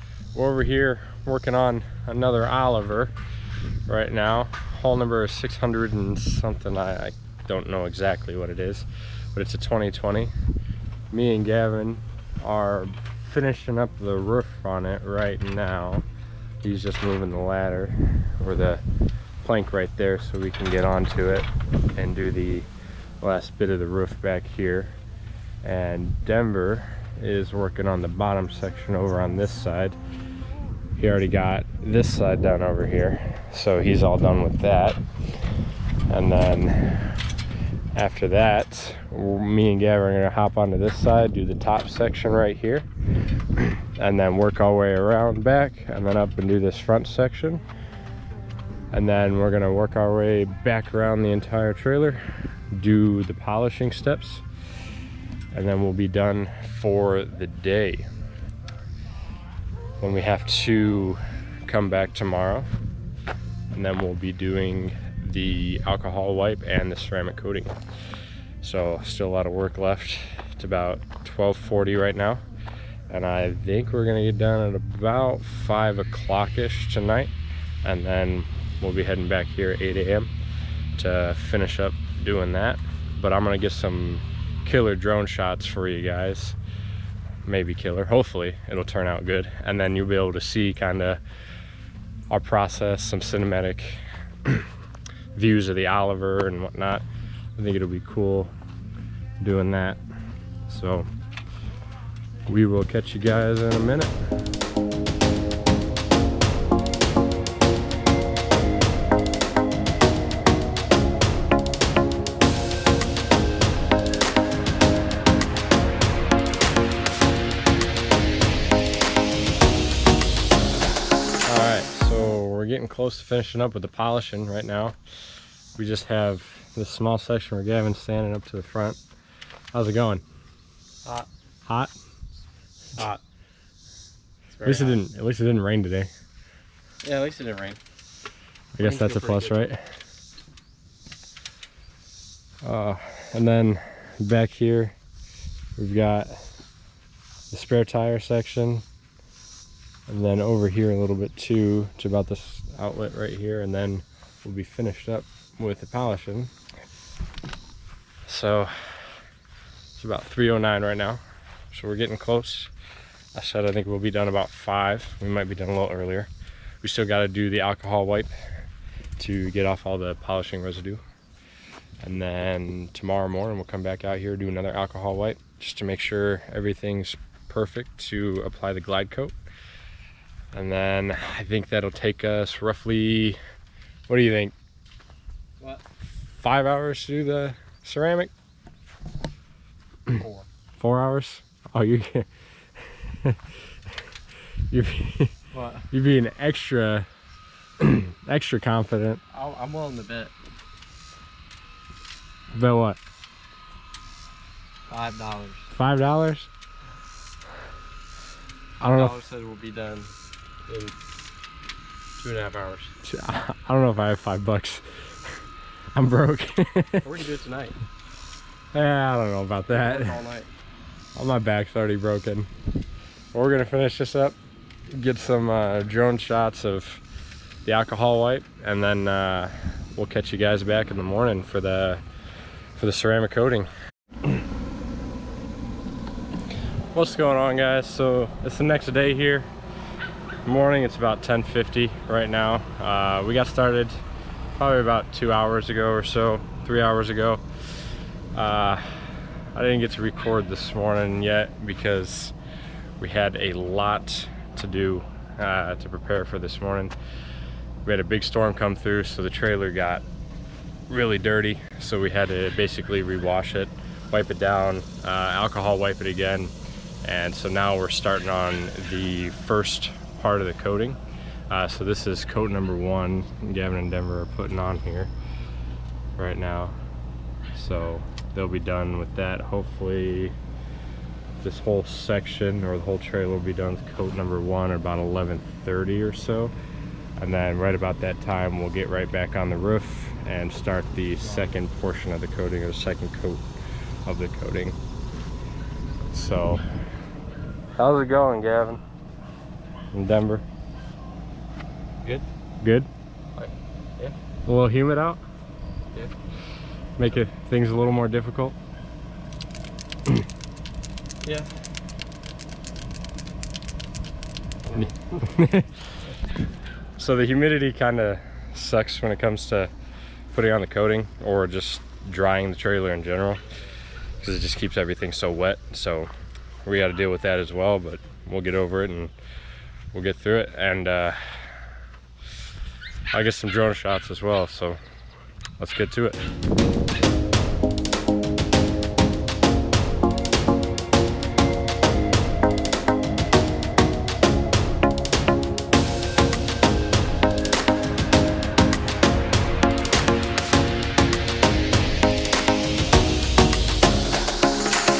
we're over here working on another Oliver right now. Hull number is 600 and something. I, I don't know exactly what it is, but it's a 2020. Me and Gavin are finishing up the roof on it right now. He's just moving the ladder or the plank right there so we can get onto it and do the last bit of the roof back here. And Denver is working on the bottom section over on this side. He already got this side done over here, so he's all done with that. And then after that, me and Gavin are gonna hop onto this side, do the top section right here, and then work our way around back, and then up and do this front section. And then we're gonna work our way back around the entire trailer, do the polishing steps, and then we'll be done for the day. When we have to come back tomorrow, and then we'll be doing the alcohol wipe and the ceramic coating. So still a lot of work left. It's about 12:40 right now, and I think we're gonna get done at about five o'clock-ish tonight, and then we'll be heading back here at 8 a.m. to finish up doing that. But I'm gonna get some killer drone shots for you guys. Maybe killer. Hopefully it'll turn out good. And then you'll be able to see kind of our process some cinematic views of the Oliver and whatnot. I think it'll be cool doing that. So we will catch you guys in a minute close to finishing up with the polishing right now. We just have this small section where Gavin's standing up to the front. How's it going? Hot. Hot? Hot. At least it didn't. At least it didn't rain today. Yeah, at least it didn't rain. I guess Rain's that's a plus, right? Uh, and then back here, we've got the spare tire section. And then over here a little bit too, to about this outlet right here. And then we'll be finished up with the polishing. So it's about 309 right now. So we're getting close. I said I think we'll be done about five. We might be done a little earlier. We still got to do the alcohol wipe to get off all the polishing residue. And then tomorrow morning we'll come back out here do another alcohol wipe just to make sure everything's perfect to apply the glide coat. And then I think that'll take us roughly, what do you think? What? Five hours to do the ceramic? Four. Four hours? Oh, you you're What? you're being extra extra confident. I'll, I'm willing to bet Bet what? five dollars. Five dollars? I don't know. Dollar said we'll be done in two and a half hours. I don't know if I have five bucks. I'm broke. Or we can do it tonight. yeah, I don't know about that. All night. Oh, my back's already broken. We're gonna finish this up, get some uh, drone shots of the alcohol wipe, and then uh, we'll catch you guys back in the morning for the for the ceramic coating. What's going on, guys? So it's the next day here. Morning. It's about 10:50 right now. Uh, we got started probably about two hours ago or so, three hours ago. Uh, I didn't get to record this morning yet because we had a lot to do uh, to prepare for this morning. We had a big storm come through, so the trailer got really dirty. So we had to basically rewash it, wipe it down, uh, alcohol wipe it again. And so now we're starting on the first part of the coating. Uh, so this is coat number one. Gavin and Denver are putting on here right now. So they'll be done with that. Hopefully this whole section or the whole trailer will be done with coat number one at about 11.30 or so. And then right about that time, we'll get right back on the roof and start the second portion of the coating or the second coat of the coating. So, how's it going, Gavin? In Denver? Good. Good? Yeah. A little humid out? Yeah. Make it, things a little more difficult? Yeah. so the humidity kind of sucks when it comes to putting on the coating or just drying the trailer in general because it just keeps everything so wet so we got to deal with that as well but we'll get over it and we'll get through it. And uh, I'll get some drone shots as well so let's get to it